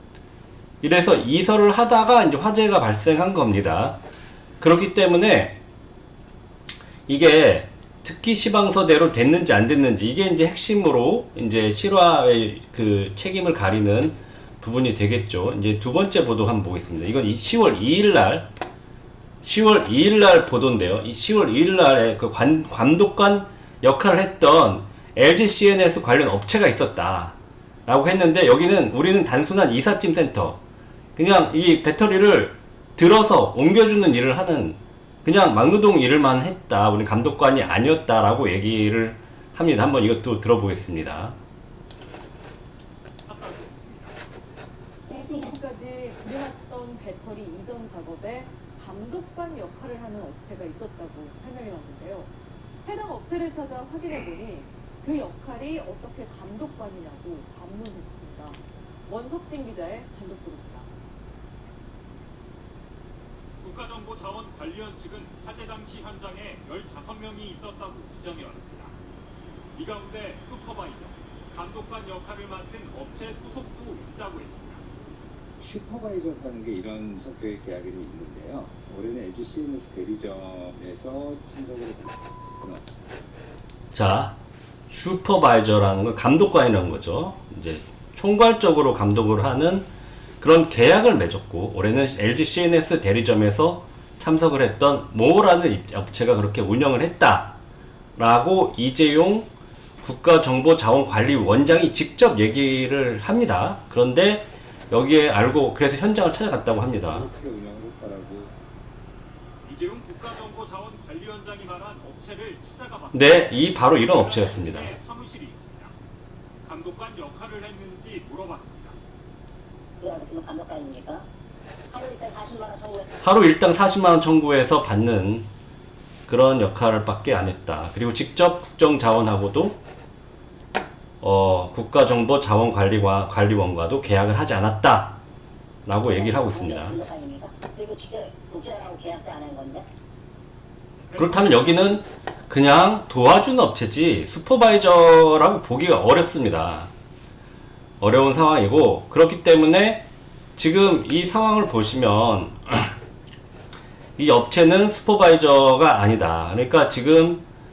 이래서 이설을 하다가 이제 화재가 발생한 겁니다. 그렇기 때문에 이게 특기 시방서대로 됐는지 안 됐는지 이게 이제 핵심으로 이제 실화의 그 책임을 가리는 부분이 되겠죠. 이제 두 번째 보도 한번 보겠습니다. 이건 이 10월 2일 날 10월 2일 날 보도인데요. 이 10월 2일 날에 그 관, 감독관 역할을 했던 LG CNS 관련 업체가 있었다. 라고 했는데 여기는 우리는 단순한 이삿짐 센터. 그냥 이 배터리를 들어서 옮겨주는 일을 하는 그냥 막노동 일을만 했다. 우리 감독관이 아니었다라고 얘기를 합니다. 한번 이것도 들어보겠습니다. 지금까지 불려놨던 배터리 이전 작업에 감독관 역할을 하는 업체가 있었다고 설명해 왔는데요. 해당 업체를 찾아 확인해 보니 그 역할이 어떻게 감독관이냐고 반문했습니다. 원석진 기자의 단독 보도입니다. 국가정보자원 관리원 측은 화재 당시 현장에 15명이 있었다고 주장해 왔습니다. 이 가운데 슈퍼바이저, 감독관 역할을 맡은 업체 소속도 있다고 했습니다. 슈퍼바이저라는 게 이런 성격의 계약이 있는데요. 올해는 LG CNS 대리점에서 했구나. 자, 슈퍼바이저라는 건 감독관이라는 거죠. 이제 총괄적으로 감독을 하는 그런 계약을 맺었고 올해는 LG CNS 대리점에서 참석을 했던 모라는 입- 업체가 그렇게 운영을 했다라고 이재용 국가정보자원관리원장이 직접 얘기를 합니다. 그런데 여기에 알고 그래서 현장을 찾아갔다고 합니다. 봤습니다. 네, 이 바로 이런 업체였습니다. 네. 감독관 역할을 했는지 물어봤습니다. 그가 무슨 감독관입니까? 하루 일단 40만 원 청구해 하루 일당 40만 원 청구해서 받는 그런 역할을 밖에 안 했다. 그리고 직접 국정자원하고도 어, 국가정보자원관리와 관리원과도 계약을 하지 않았다. 라고 얘기를 하고 있습니다. 그렇다면 여기는 그냥 도와주는 업체지 슈퍼바이저라고 보기가 어렵습니다. 어려운 상황이고 그렇기 때문에 지금 이 상황을 보시면 이 업체는 슈퍼바이저가 아니다. 그러니까 지금